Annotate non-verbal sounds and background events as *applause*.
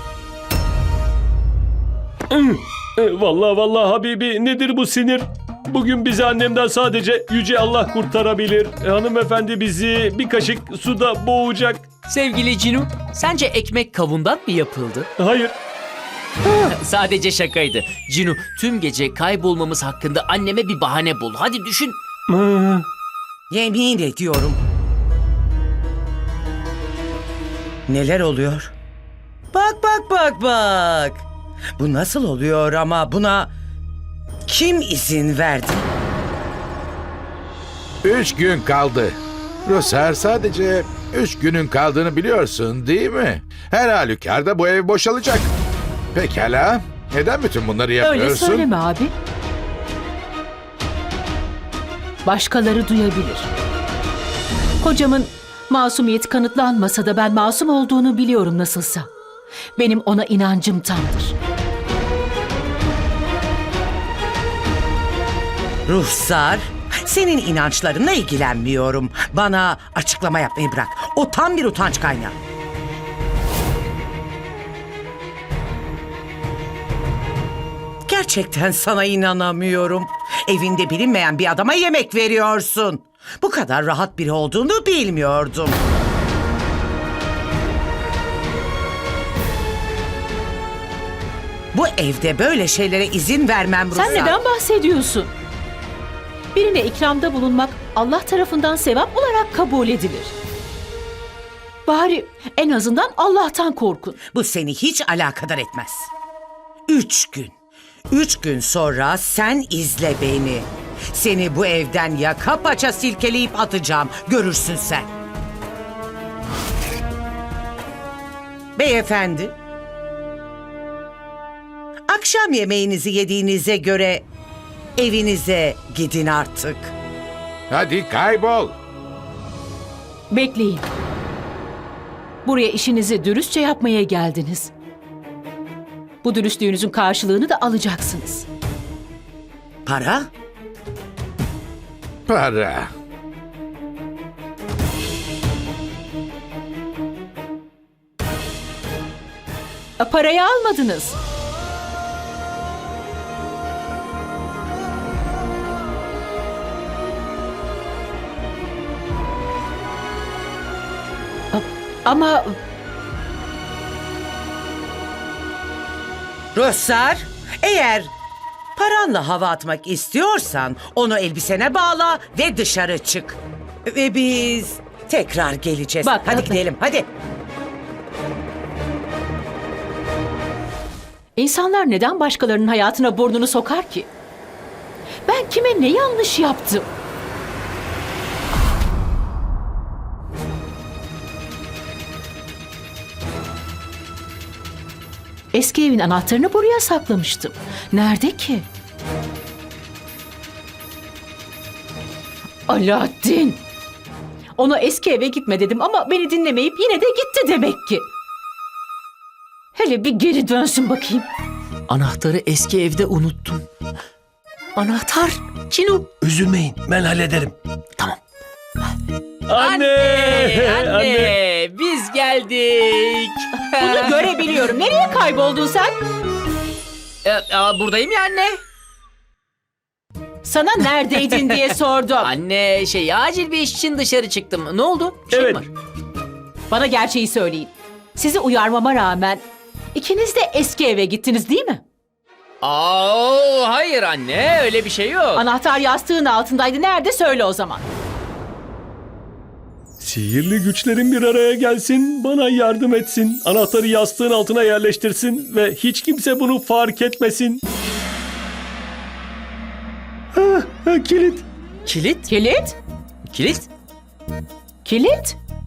E, vallahi vallahi Habibi nedir bu sinir? Bugün bizi annemden sadece Yüce Allah kurtarabilir. E, hanımefendi bizi bir kaşık suda boğacak. Sevgili Cinu, sence ekmek kavundan mı yapıldı? Hayır. *laughs* Sadece şakaydı. Cinu, tüm gece kaybolmamız hakkında anneme bir bahane bul. Hadi düşün. *laughs* Yemin ediyorum. Neler oluyor? Bak bak bak bak. Bu nasıl oluyor ama buna kim izin verdi? Üç gün kaldı. Röser sadece Üç günün kaldığını biliyorsun değil mi? Her halükarda bu ev boşalacak. Pekala. Neden bütün bunları yapıyorsun? Öyle söyleme abi. Başkaları duyabilir. Kocamın masumiyeti kanıtlanmasa da ben masum olduğunu biliyorum nasılsa. Benim ona inancım tamdır. Ruhsar, senin inançlarınla ilgilenmiyorum. Bana açıklama yapmayı bırak. O tam bir utanç kaynağı. Gerçekten sana inanamıyorum. Evinde bilinmeyen bir adama yemek veriyorsun. Bu kadar rahat biri olduğunu bilmiyordum. Bu evde böyle şeylere izin vermem Ruhsar. Sen neden bahsediyorsun? Birine ikramda bulunmak Allah tarafından sevap olarak kabul edilir. Bari en azından Allah'tan korkun. Bu seni hiç alakadar etmez. Üç gün. Üç gün sonra sen izle beni. Seni bu evden yaka paça silkeleyip atacağım. Görürsün sen. Beyefendi. Akşam yemeğinizi yediğinize göre evinize gidin artık. Hadi kaybol. Bekleyin. Buraya işinizi dürüstçe yapmaya geldiniz. Bu dürüstlüğünüzün karşılığını da alacaksınız. Para? Para. E, Parayı almadınız. A- Ama Ruhsar, eğer paranla hava atmak istiyorsan onu elbisene bağla ve dışarı çık. Ve biz tekrar geleceğiz. Bak, hadi bak. gidelim, hadi. insanlar neden başkalarının hayatına burnunu sokar ki? Ben kime ne yanlış yaptım? Eski evin anahtarını buraya saklamıştım. Nerede ki? Alaaddin! Ona eski eve gitme dedim ama beni dinlemeyip yine de gitti demek ki. Hele bir geri dönsün bakayım. Anahtarı eski evde unuttum. Anahtar. Cinu. Üzülmeyin ben hallederim. Tamam. Anne! Anne. Biz geldik. Bunu *laughs* görebiliyorum. Nereye kayboldun sen? Ee, aa, buradayım ya anne. Sana neredeydin diye *laughs* sordum. Anne şey acil bir iş için dışarı çıktım. Ne oldu? Bir şey mi Evet. var? Bana gerçeği söyleyin. Sizi uyarmama rağmen ikiniz de eski eve gittiniz değil mi? Aa, hayır anne öyle bir şey yok. Anahtar yastığın altındaydı. Nerede söyle o zaman. Sihirli güçlerin bir araya gelsin, bana yardım etsin. Anahtarı yastığın altına yerleştirsin ve hiç kimse bunu fark etmesin. Ha, ha, kilit. Kilit? Kilit? Kilit? Kilit?